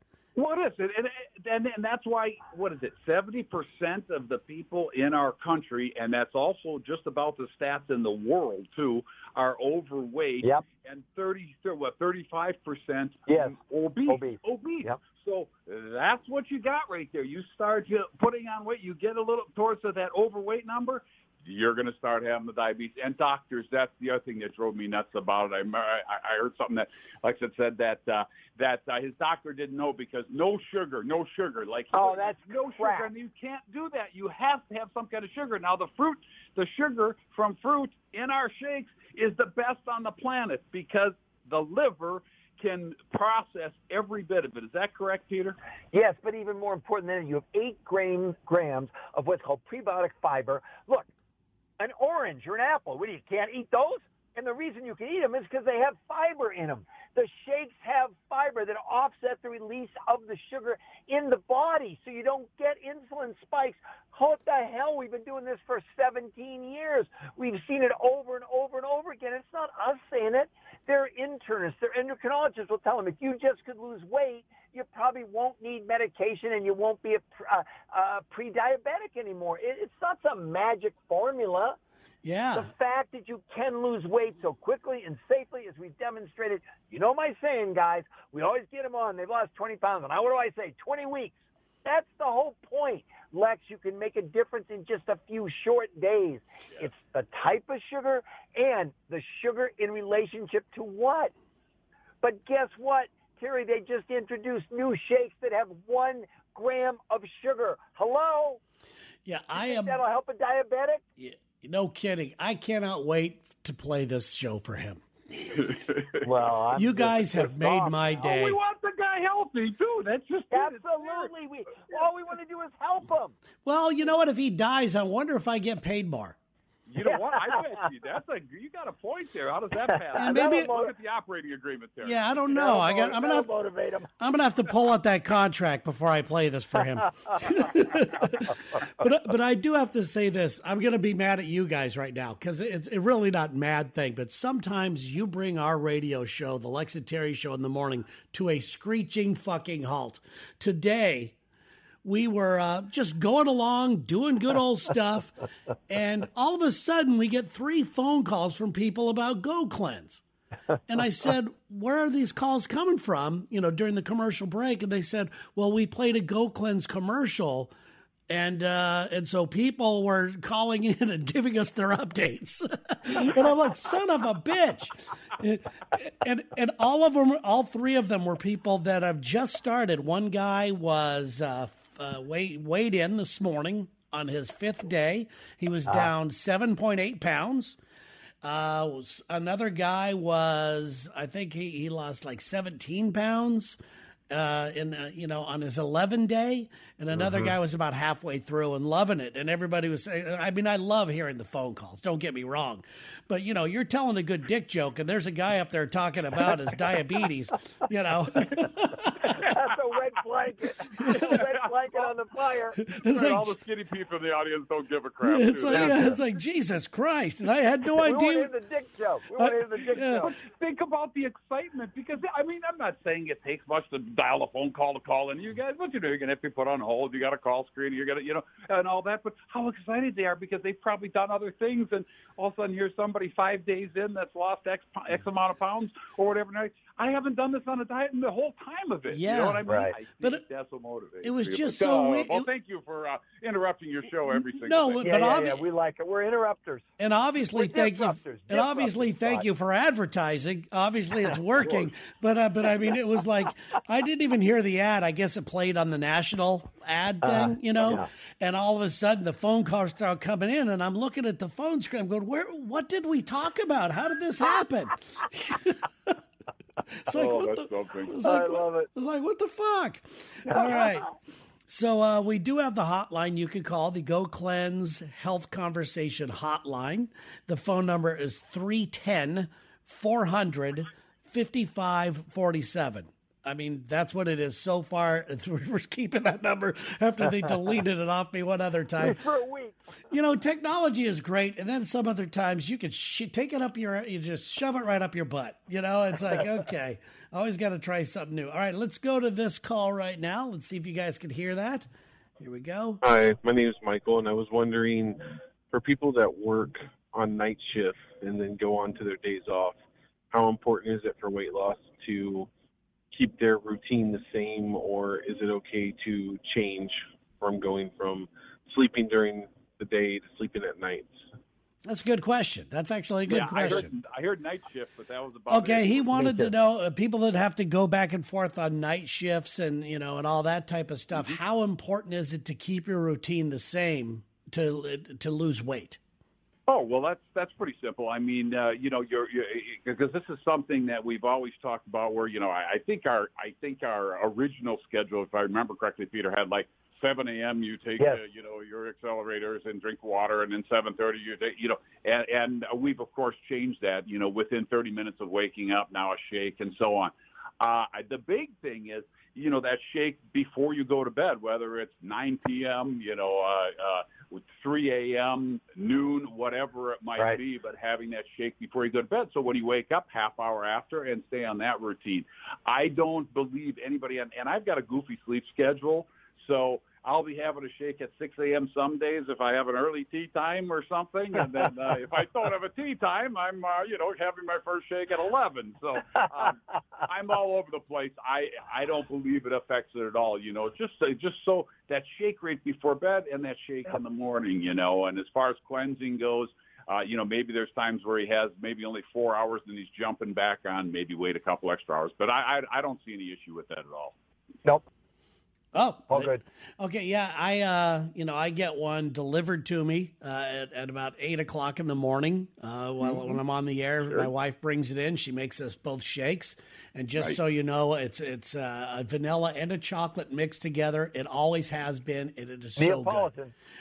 What is it? And, and and that's why what is it? Seventy percent of the people in our country, and that's also just about the stats in the world too, are overweight. Yep. And thirty, what thirty-five percent Yes. obese. Obese. Obese. Yep. So that's what you got right there. You start putting on weight, you get a little towards that overweight number. you're going to start having the diabetes. And doctors, that's the other thing that drove me nuts about it. I, I heard something that, like I said, that uh, that uh, his doctor didn't know because no sugar, no sugar. Like oh, that's no crap. sugar, and you can't do that. You have to have some kind of sugar. Now the fruit, the sugar from fruit in our shakes is the best on the planet because the liver can process every bit of it. Is that correct, Peter? Yes, but even more important than that, you have eight grams, grams of what's called prebiotic fiber. Look, an orange or an apple, what, you can't eat those? And the reason you can eat them is because they have fiber in them. The shakes have fiber that offset the release of the sugar in the body so you don't get insulin spikes. What the hell? We've been doing this for 17 years. We've seen it over and over and over again. It's not us saying it. Their internists, their endocrinologists will tell them if you just could lose weight, you probably won't need medication and you won't be a uh, uh, pre-diabetic anymore. It, it's not some magic formula. Yeah. The fact that you can lose weight so quickly and safely, as we've demonstrated, you know my saying, guys. We always get them on. They've lost 20 pounds. And now what do I say? 20 weeks. That's the whole point. Lex, you can make a difference in just a few short days. Yeah. It's the type of sugar and the sugar in relationship to what? But guess what, Terry? They just introduced new shakes that have one gram of sugar. Hello? Yeah, I am. That'll help a diabetic? Yeah, no kidding. I cannot wait to play this show for him. well, I'm you guys have made my day. Oh, we want the guy healthy too. That's just absolutely. We all we want to do is help him. Well, you know what? If he dies, I wonder if I get paid more. You know what? I bet you that's a you got a point there. How does that pass? And maybe look at the operating agreement there. Yeah, I don't know. I got. I'm gonna have, motivate him. I'm gonna have to pull out that contract before I play this for him. but but I do have to say this. I'm gonna be mad at you guys right now because it's it really not mad thing. But sometimes you bring our radio show, the Lex Terry show in the morning, to a screeching fucking halt. Today we were uh, just going along, doing good old stuff, and all of a sudden we get three phone calls from people about Go Cleanse. And I said, Where are these calls coming from? You know, during the commercial break. And they said, Well, we played a Go Cleanse commercial. And uh, and so people were calling in and giving us their updates, and I'm like, son of a bitch, and, and all of them, all three of them were people that have just started. One guy was uh, uh, weighed, weighed in this morning on his fifth day. He was ah. down 7.8 pounds. Uh, another guy was, I think he, he lost like 17 pounds uh, in uh, you know on his 11 day, and another mm-hmm. guy was about halfway through and loving it. And everybody was saying, I mean, I love hearing the phone calls. Don't get me wrong, but you know, you're telling a good dick joke, and there's a guy up there talking about his diabetes. You know, that's a red blanket, red blanket on the fire. It's like, all the skinny people in the audience don't give a crap. It's like, yeah, it's like Jesus Christ, and I had no we idea. We want to the dick joke. We want to the dick yeah. joke. Think about the excitement, because I mean, I'm not saying it takes much to dial a phone call to call in. You guys, what you do? You're gonna have to be put on hold. You got a call screen. You're gonna, you know, and all that. But how excited they are because they've probably done other things, and all of a sudden here's somebody five days in that's lost X X amount of pounds or whatever. I haven't done this on a diet in the whole time of it. Yeah, you know what I mean? Right. I but it, that's what motivates. It was me. just but, so. Uh, we, well, thank you for uh, interrupting your show every single day. no, day. but yeah, obvi- yeah, we like it. We're interrupters. And obviously, We're thank you. And obviously, thank you for advertising. Obviously, it's working. but uh, but I mean, it was like I didn't even hear the ad. I guess it played on the national ad thing, uh, you know. Yeah. And all of a sudden, the phone calls start coming in, and I'm looking at the phone screen. I'm going, "Where? What did we talk about? How did this happen?" it's like, oh, what the, something. It's like, I love it. It's like, what the fuck? All right. So uh, we do have the hotline you can call, the Go Cleanse Health Conversation hotline. The phone number is 310 400 5547. I mean, that's what it is so far. We're keeping that number after they deleted it off me one other time. For a week. You know, technology is great, and then some other times you can sh- take it up your, you just shove it right up your butt. You know, it's like okay, always got to try something new. All right, let's go to this call right now. Let's see if you guys can hear that. Here we go. Hi, my name is Michael, and I was wondering for people that work on night shift and then go on to their days off, how important is it for weight loss to keep their routine the same, or is it okay to change from going from sleeping during the day to sleeping at night? That's a good question. That's actually a good yeah, question. I heard, I heard night shift, but that was about Okay, it. he wanted to know uh, people that have to go back and forth on night shifts and you know and all that type of stuff. Mm-hmm. How important is it to keep your routine the same to to lose weight? Oh well, that's that's pretty simple. I mean, uh, you know, you're, because this is something that we've always talked about. Where you know, I, I think our I think our original schedule, if I remember correctly, Peter had like 7 a.m. You take Yes. uh, you know your accelerators and drink water, and then 7:30 you take you know, and, and we've of course changed that. You know, within 30 minutes of waking up, now a shake and so on. Uh, the big thing is, you know, that shake before you go to bed, whether it's 9 p.m., you know, uh, uh, 3 a.m., noon, whatever it might Right. be, but having that shake before you go to bed. So when you wake up, half hour after, and stay on that routine. I don't believe anybody, and, and I've got a goofy sleep schedule, so I'll be having a shake at 6 a.m. some days if I have an early tea time or something, and then uh, if I don't have a tea time, I'm uh, you know having my first shake at 11. So um, I'm all over the place. I I don't believe it affects it at all. You know, just uh, just so that shake right before bed and that shake in the morning. You know, and as far as cleansing goes. Uh, you know, maybe there's times where he has maybe only four hours and he's jumping back on maybe wait a couple extra hours. But I, I, I don't see any issue with that at all. Nope. Oh, All good. Okay, yeah, I uh, you know I get one delivered to me uh, at, at about eight o'clock in the morning. Uh, while Mm-hmm. when I'm on the air, my wife brings it in. She makes us both shakes, and just so you know, it's it's uh, a vanilla and a chocolate mixed together. It always has been, and it is so good.